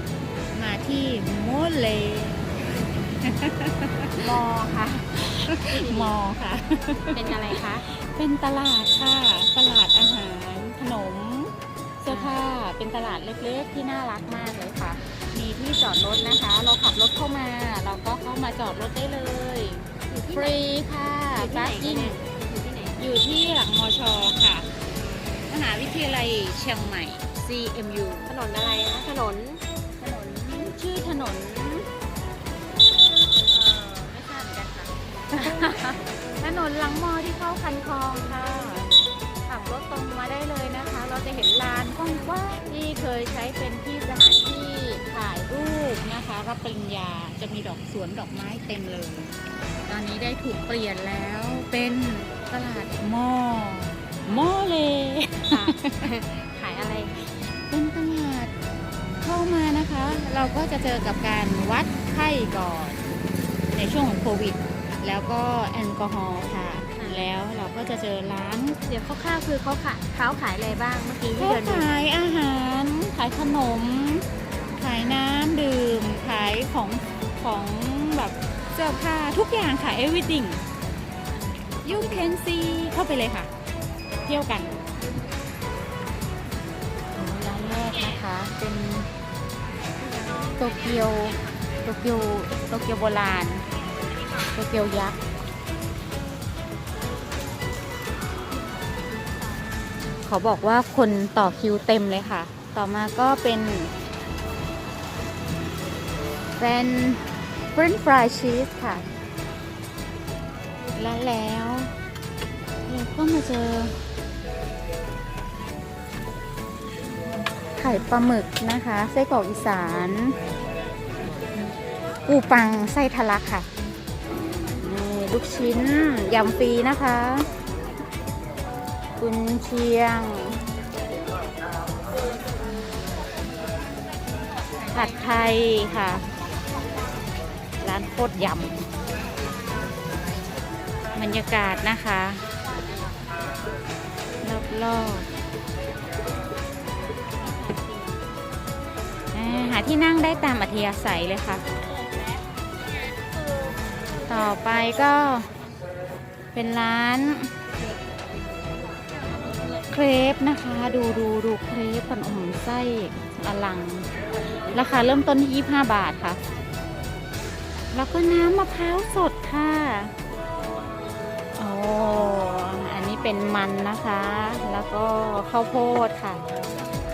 มาที่โมเลมอค่ะ มอค่ะ เป็นอะไรคะ เป็นตลาดค่ะ ตลาดอาหาร ขนม เสื้อผ้า เป็นตลาดเล็กๆ ที่น่ารักมากเลยค่ะ มีที่จอดรถนะคะ เราขับรถเข้ามา เราก็เข้ามาจอดรถได้เลย ฟรีค่ะอยู่ที่ไหนพาร์กิ้งอยู่ที่ไหนอยู่ที่หลังมอชอค่ะม หาวิทยาลัยเชียงใหม่ CMU ถนนอะไรนะถนนถนนชื่อถนนเออไม่ทราบเหมือนกันค่ะ ถนนหลังมอที่เข้าคันคลองค่ะ ขับรถตรงมาได้เลยนะคะ เราจะเห็นลานกว้างๆที่เคยใช้เป็นที่สถานที่ถ่ายรูปนะคะ รับปริญญาจะมีดอกสวนดอกไม้เต็มเลย ตอนนี้ได้ถูกเปลี่ยนแล้วเป็นตลาดมอ มอเลยค่ะขายอะไร เป็นตลาดเข้ามานะคะ เราก็จะเจอกับการวัดไข้ก่อน ในช่วงของโควิด แล้วก็แอลกอฮอล์ค่ะ แล้วเราก็จะเจอร้าน เดี๋ยวคร่าวๆคือเขาขายเขาขายอะไรบ้างเมื่อกี้ที่เขาเดินดูขายอาหาร ขายขนม ขายน้ำดื่ม ขายของของแบบเสื้อผ้าทุกอย่างขาย everything you can see เข้าไปเลยค่ะ เที่ยวกันร้านแรกนะคะ เป็นโตเกียวโตเกียวโตเกียวโบราณโตเกียวยักษ์เขาบอกว่าคนต่อคิวเต็มเลยค่ะ ต่อมาก็เป็นเป็นเฟรนฟรายชีสค่ะ และแล้วเราก็มาเจอ ข่ปลาหมึกนะคะไส้กรอกอีสานปูปังไส้ทะลักค่ะนี่ลูกชิ้นยำฟรีนะคะกุนเชียงผัดไทยค่ะ ร้านโคตรยำบรรยากาศนะคะรอบๆ หาที่นั่งได้ตามอัธยาศัยเลยค่ะ ต่อไปก็เป็นร้านเครปนะคะ ดูดูดูเครปกันอ้โหไส้อลัง ราคาเริ่มต้นที่25 บาทค่ะ แล้วก็น้ำมะพร้าวสดค่ะ โอ้อันนี้เป็นมันนะคะ แล้วก็ข้าวโพดค่ะ